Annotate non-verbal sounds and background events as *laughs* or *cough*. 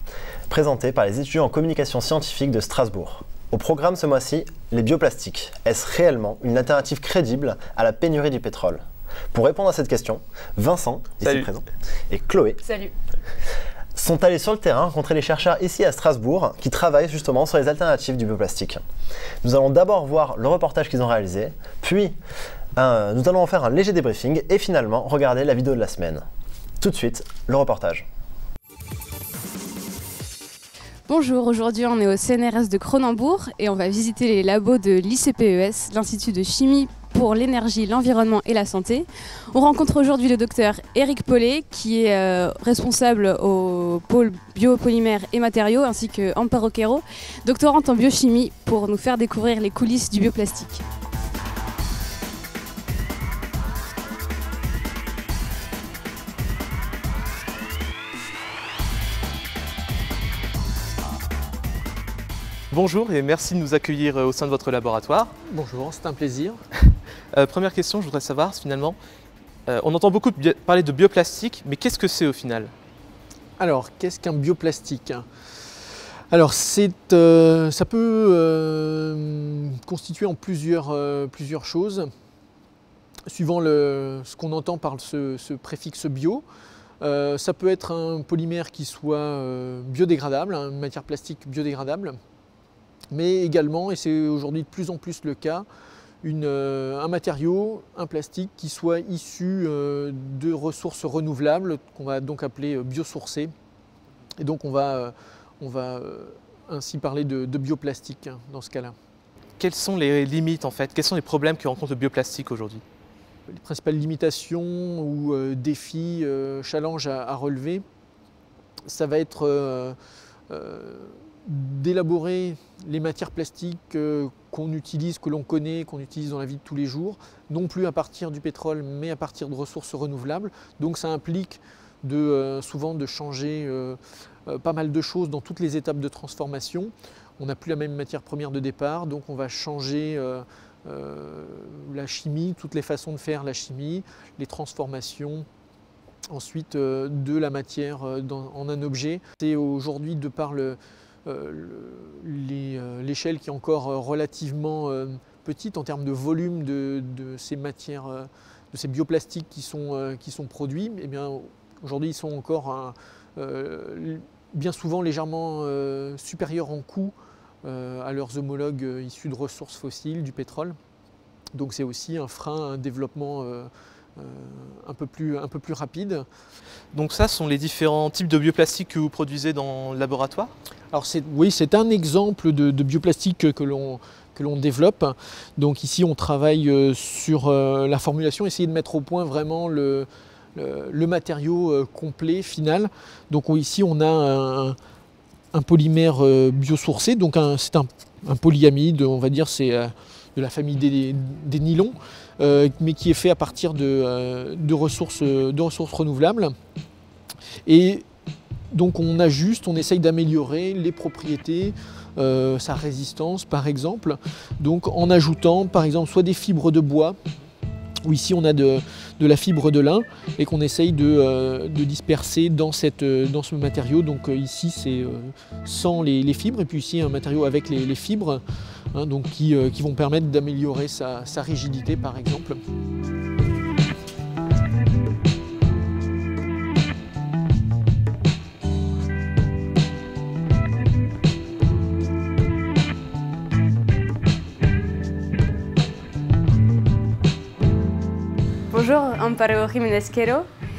présentée par les étudiants en communication scientifique de Strasbourg. Au programme ce mois-ci, les bioplastiques. Est-ce réellement une alternative crédible à la pénurie du pétrole? Pour répondre à cette question, Vincent, ici Salut. présent, et Chloé Salut. sont allés sur le terrain rencontrer les chercheurs ici à Strasbourg qui travaillent justement sur les alternatives du bioplastique. Nous allons d'abord voir le reportage qu'ils ont réalisé, puis euh, nous allons en faire un léger débriefing et finalement regarder la vidéo de la semaine. Tout de suite, le reportage. Bonjour, aujourd'hui on est au CNRS de Cronenbourg et on va visiter les labos de l'ICPES, l'Institut de chimie pour l'énergie, l'environnement et la santé. On rencontre aujourd'hui le docteur Eric Paulet qui est euh, responsable au pôle biopolymères et matériaux ainsi que Amparo Quero, doctorante en biochimie pour nous faire découvrir les coulisses du bioplastique. Bonjour et merci de nous accueillir euh, au sein de votre laboratoire. Bonjour, c'est un plaisir. *laughs* Euh, première question, je voudrais savoir finalement, euh, on entend beaucoup de parler de bioplastique, mais qu'est-ce que c'est au final? Alors, qu'est-ce qu'un bioplastique? Alors, c'est, euh, ça peut constituer en plusieurs, plusieurs choses, suivant le- ce qu'on entend par ce, ce préfixe bio. Ça peut être un polymère qui soit biodégradable, hein, une matière plastique biodégradable, mais également, et c'est aujourd'hui de plus en plus le cas, une, euh, un matériau, un plastique qui soit issu euh, de ressources renouvelables, qu'on va donc appeler euh, biosourcées. Et donc on va, on va ainsi parler de, de bioplastique hein, dans ce cas-là. Quelles sont les limites en fait? Quels sont les problèmes que rencontre le bioplastique aujourd'hui? Les principales limitations ou défis, challenges à, à relever, ça va être euh, euh, d'élaborer les matières plastiques euh, qu'on utilise, que l'on connaît, qu'on utilise dans la vie de tous les jours, non plus à partir du pétrole, mais à partir de ressources renouvelables. Donc ça implique de, euh, souvent de changer euh, pas mal de choses dans toutes les étapes de transformation. On n'a plus la même matière première de départ, donc on va changer la chimie, toutes les façons de faire la chimie, les transformations, ensuite de la matière en un objet. C'est aujourd'hui, de par le- euh, euh, l'échelle qui est encore euh, relativement petite en termes de volume de, ces matières, de ces bioplastiques qui sont, qui sont produits, eh aujourd'hui ils sont encore bien souvent légèrement supérieurs en coût à leurs homologues issus de ressources fossiles, du pétrole. Donc c'est aussi un frein à un développement un, peu plus, un peu plus rapide. Donc ça, sont les différents types de bioplastique que vous produisez dans le laboratoire? Alors c'est, oui, c'est un exemple de, de bioplastique que, l'on que l'on développe. Donc ici, on travaille euh, sur euh, la formulation, essayer de mettre au point vraiment le, le, le matériau euh, complet, final. Donc on- ici, on a un, un polymère euh, biosourcé, donc c'est un, un polyamide, on va dire, c'est euh, de la famille des, nylons, euh, mais qui est fait à partir de, euh, ressources, de ressources renouvelables. Et donc on ajuste, on essaye d'améliorer les propriétés, euh, sa résistance par exemple, donc en ajoutant par exemple soit des fibres de bois, ou ici on a de, la fibre de lin, et qu'on essaye de, euh, disperser dans, euh, ce matériau. Donc euh, ici c'est euh, sans les, fibres, et puis ici un matériau avec les fibres, hein, donc qui, euh, qui vont permettre d'améliorer sa, sa rigidité par exemple. Bonjour, Amparo Jiménez Quero.